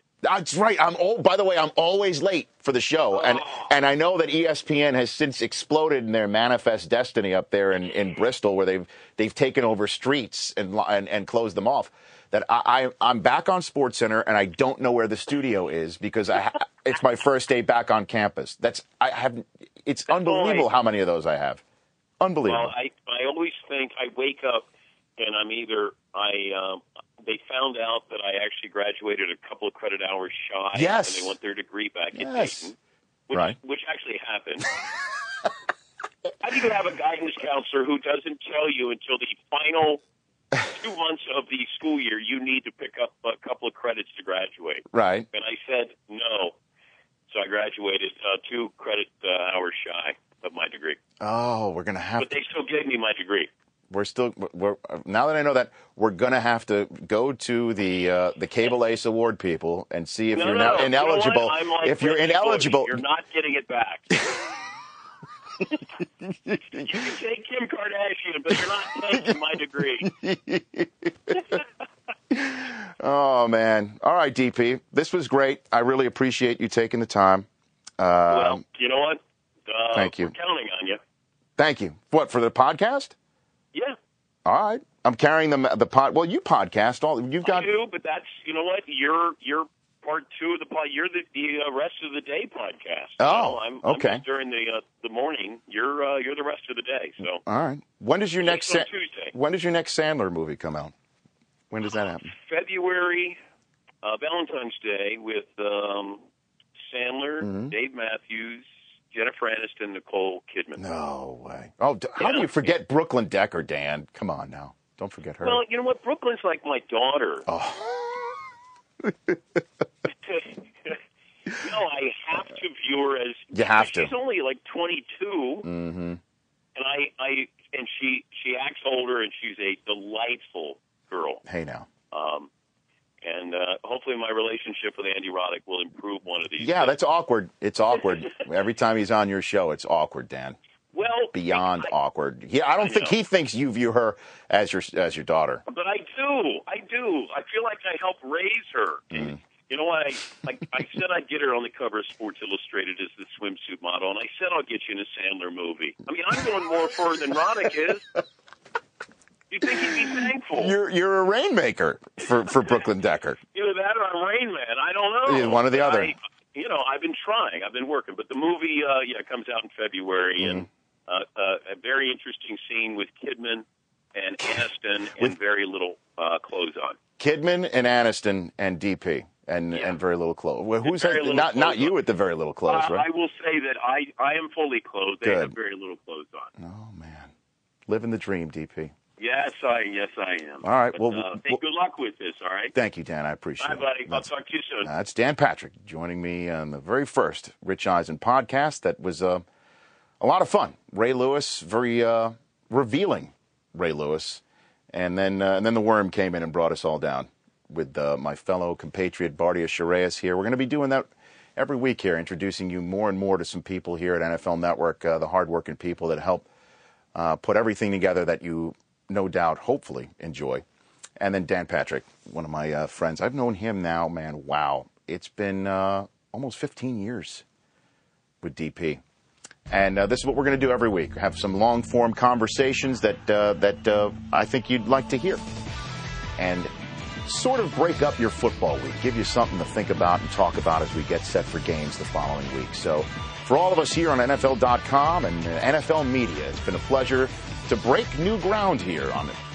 That's right. I'm all, by the way, I'm always late for the show. And Oh. and I know that ESPN has since exploded in their manifest destiny up there in, in Bristol where they've they've taken over streets and and, and closed them off. That I, I I'm back on Sports Center and I don't know where the studio is because I it's my first day back on campus. That's I have it's unbelievable right. how many of those I have. Unbelievable. Well, I I always think I wake up and I'm either I um, they found out that I actually graduated a couple of credit hours shy, Yes. and they want their degree back at Yes. Dayton, which Right. which actually happened. How do you have a guidance counselor who doesn't tell you until the final two months of the school year you need to pick up a couple of credits to graduate? right. And I said no, so I graduated uh, two credit uh, hours shy of my degree, Oh, we're gonna have but they still gave me my degree. We're still we're now that I know that we're gonna have to go to the uh, the Cable Ace Award people and see if no, you're no, now no. ineligible. You know like if you're ineligible, you're not getting it back. you can take Kim Kardashian, but you're not taking my degree. oh man! All right, DP, this was great. I really appreciate you taking the time. Uh, well, you know what? Uh, Thank you. Counting on you. thank you. What for the podcast? Yeah, All right, I'm carrying the the pod. Well, you podcast all. You've got I do, but that's you know what? You're you're part two of the pod. You're the the uh, rest of the day podcast. Oh, know, I'm, I'm okay. during the uh, the morning. You're uh, you're the rest of the day. So all right. When does your next Sa- Tuesday. When does your next Sandler movie come out? When does that happen? February, uh, Valentine's Day with um, Sandler, Mhm. Dave Matthews, Jennifer Aniston, Nicole Kidman. No way. Oh, d- how do you forget Brooklyn Decker, Dan? Come on now. Don't forget her. Well, you know what? Brooklyn's like my daughter. oh. no, I have to view her as You have to. She's only like 22, Mm-hmm. and I, I, and she, she acts older, and she's a delightful girl. Hey now. Um, and uh, hopefully, my relationship with Andy Roddick will improve one of these. Yeah, days. that's awkward. It's awkward. Every time he's on your show, it's awkward, Dan. well Beyond I- awkward. He, I don't I think he thinks you view her as your as your daughter. But I do. I do. I feel like I helped raise her. Mm. You know, I, I I said I'd get her on the cover of Sports Illustrated as the swimsuit model, and I said I'll get you in a Sandler movie. I mean, I'm doing more for her than Roddick is. You think he'd be thankful? You're you're a rainmaker for for Brooklyn Decker. Either that or I'm Rain Man. I don't know. One or the other. I, you know, I've been trying. I've been working. But the movie, uh, yeah, comes out in February, and Mm-hmm. uh, uh, a very interesting scene with Kidman and Aniston, and very little uh, clothes on. Kidman and Aniston and DP and Yeah. and very little clothes. Well, who's Very that? little Not not you on. with the very little clothes, Uh, right? I will say that I, I am fully clothed. They Good. have very little clothes on. oh man, living the dream, DP. Yes, I yes I am. All right, But, well, uh, hey, well- good luck with this. All right. Thank you, Dan. I appreciate Bye, it. buddy. I'll talk to you soon. That's Dan Patrick joining me on the very first Rich Eisen podcast. That was uh, a lot of fun. Ray Lewis, very uh, revealing Ray Lewis, and then uh, and then the worm came in and brought us all down with uh, my fellow compatriot Bardia Shireas here. We're going to be doing that every week here, introducing you more and more to some people here at NFL Network, uh, the hardworking people that help uh, put everything together that you no doubt, hopefully, enjoy. And then Dan Patrick, one of my uh, friends. I've known him now, man, wow. It's been uh, almost 15 years with DP. And uh, this is what we're going to do every week have some long form conversations that, uh, that uh, I think you'd like to hear. And sort of break up your football week, give you something to think about and talk about as we get set for games the following week. So, for all of us here on NFL.com and NFL Media, it's been a pleasure to break new ground here on